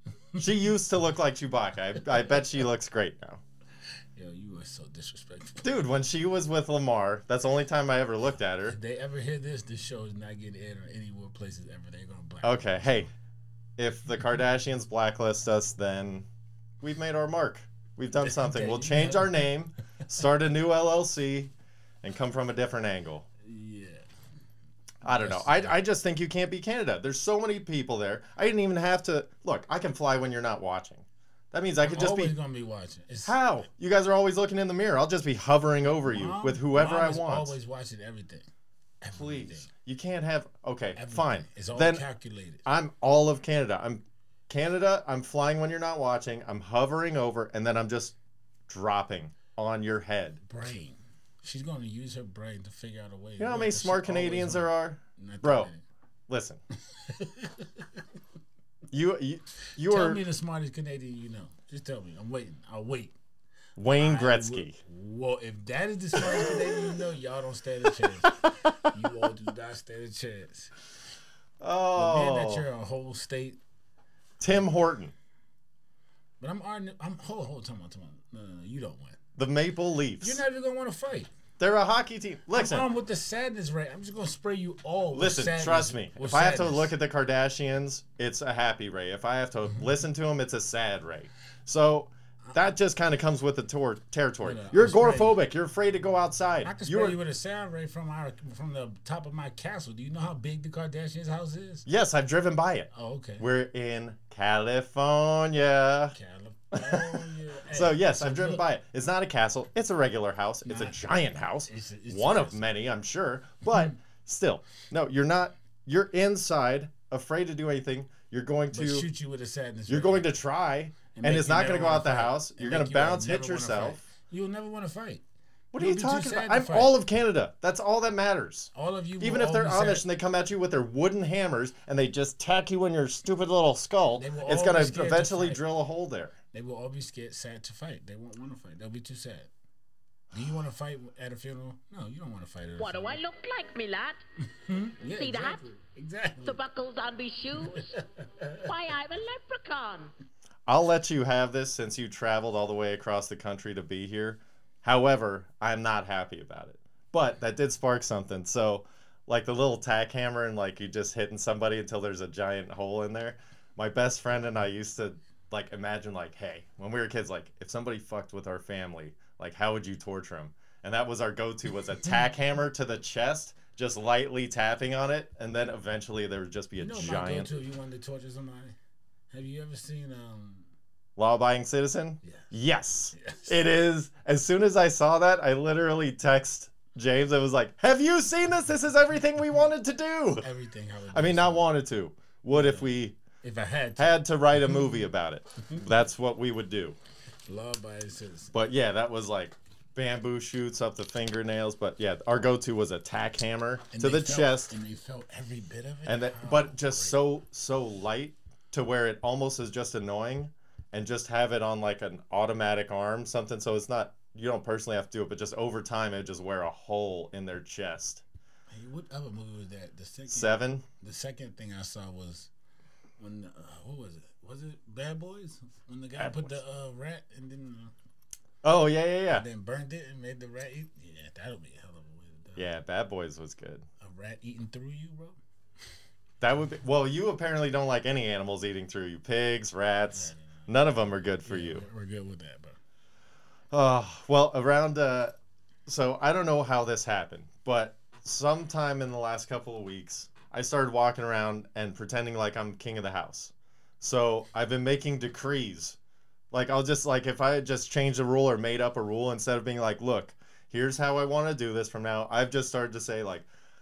She used to look like Chewbacca. I, I bet she looks great now. Yo, you are so disrespectful. Dude, when she was with Lamar, that's the only time I ever looked at her. If they ever hear this, this show is not getting aired on any more places ever. They're gonna black. Okay, hey. If the Kardashians blacklist us, then we've made our mark. We've done something. There We'll you change go. our name, start a new LLC, and come from a different angle. Yeah. I don't know. I, I just think you can't be Canada. There's so many people there. I didn't even have to look. I can fly when you're not watching. That means I could just always be. gonna be watching. It's, How? You guys are always looking in the mirror. I'll just be hovering over you Mom- with whoever Mom I is want. Always watching everything. everything. Please. You can't have. Okay, Everything. fine. It's all then calculated. I'm all of Canada. I'm Canada. I'm flying when you're not watching. I'm hovering over, and then I'm just dropping on your head. Brain. She's gonna use her brain to figure out a way. You know how many smart Canadians there are? Bro. Listen. You you, you Tell are me the smartest Canadian you know. Just tell me. I'm waiting. I'll wait. Wayne I Gretzky. would- Well, if that is the smartest Canadian you know, y'all don't stand a chance. you all do not stand a chance. Man, that Oh, you're a whole state. Tim Horton, But I'm arguing. I'm hold hold time on time on. No, no, no. You don't win. the Maple Leafs. You're not even gonna want to fight. They're a hockey team. Listen, I'm with the sadness ray. I'm just gonna spray you all. with Listen, sadness- trust me. with If I have to sadness. look at the Kardashians, it's a happy ray. If I have to Mm-hmm. listen to them, it's a sad ray. So that just kind of comes with the tor- territory. No, no, You're I'm afraid. agoraphobic. You're afraid to go outside. I can spray You're, you, with a sound ray from our from the top of my castle. Do you know how big the Kardashians' house is? yes, I've driven by it. Oh, okay. We're in California. California. So Hey, yes, I've driven look, by it. It's not a castle. It's a regular house. It's a Nah. giant house. It's a- it's a One of castle. many, I'm sure. But still, no, you're not. You're inside, afraid to do anything. You're going But to shoot you with a sadness. You're ray. going to try, and, make it's you not never going to go wanna out the fight. house. And You're make going to you bounce, never hit wanna yourself. fight. You'll never want to fight. What are You'll you be too talking sad about? to I'm fight. all of Canada. That's all that matters. All of you. Even will if they're all be Amish sad. and they come at you with their wooden hammers and they just tack you in your stupid little skull, They will it's all going be scared to to eventually fight. drill a hole there. they will all be scared, sad to fight. They won't want to fight. They'll be too sad. Do you want to fight at a funeral? No, you don't want to fight at a What do funeral. I look like, me lad? Yeah, See that? exactly. Exactly. The buckles on me shoes? Why, I'm a leprechaun. I'll let you have this since you traveled all the way across the country to be here. However, I'm not happy about it. But that did spark something. So, like the little tack hammer and like you just hitting somebody until there's a giant hole in there. My best friend and I used to like imagine like, hey, when we were kids, like if somebody fucked with our family, like how would you torture them? And that was our go-to was a tack hammer to the chest, just lightly tapping on it, and then eventually there would just be a You know my giant go-to if you wanted to torture somebody? Have you ever seen um law-abiding citizen. Yeah. Yes. Yes. It is. As soon as I saw that, I literally text James. I was like, "Have you seen this? This is everything we wanted to do." everything how it I mean, goes not down? wanted to. What if we if I had to had to write a movie about it? That's what we would do. law abiding citizen. But yeah, that was like bamboo shoots up the fingernails. But yeah, our go-to was a tack hammer And to they the felt- chest, And they felt every bit of it. and that, Oh, but just great. so so light to where it almost is just annoying, and just have it on like an automatic arm, something. So it's not you don't personally have to do it, but just over time it would just wear a hole in their chest. Hey, what other movie was that? The second Seven. the second thing I saw was when the, uh, what was it? Was it Bad Boys? When the guy Bad put Boys. the uh, rat and then uh, Oh yeah yeah yeah. then burned it and made the rat eat. Yeah, that'll be a hell of a way to die. Yeah, Bad Boys was good. A rat eating through you, bro. That would be well. You apparently don't like any animals eating through you. Pigs, rats, none of them are good for you. We're, we're good with that, bro. Uh, well, around uh, so I don't know how this happened, but sometime in the last couple of weeks, I started walking around and pretending like I'm king of the house. So I've been making decrees. Like I'll just like if I had just changed a rule or made up a rule instead of being like, look, here's how I want to do this from now. I've just started to say like,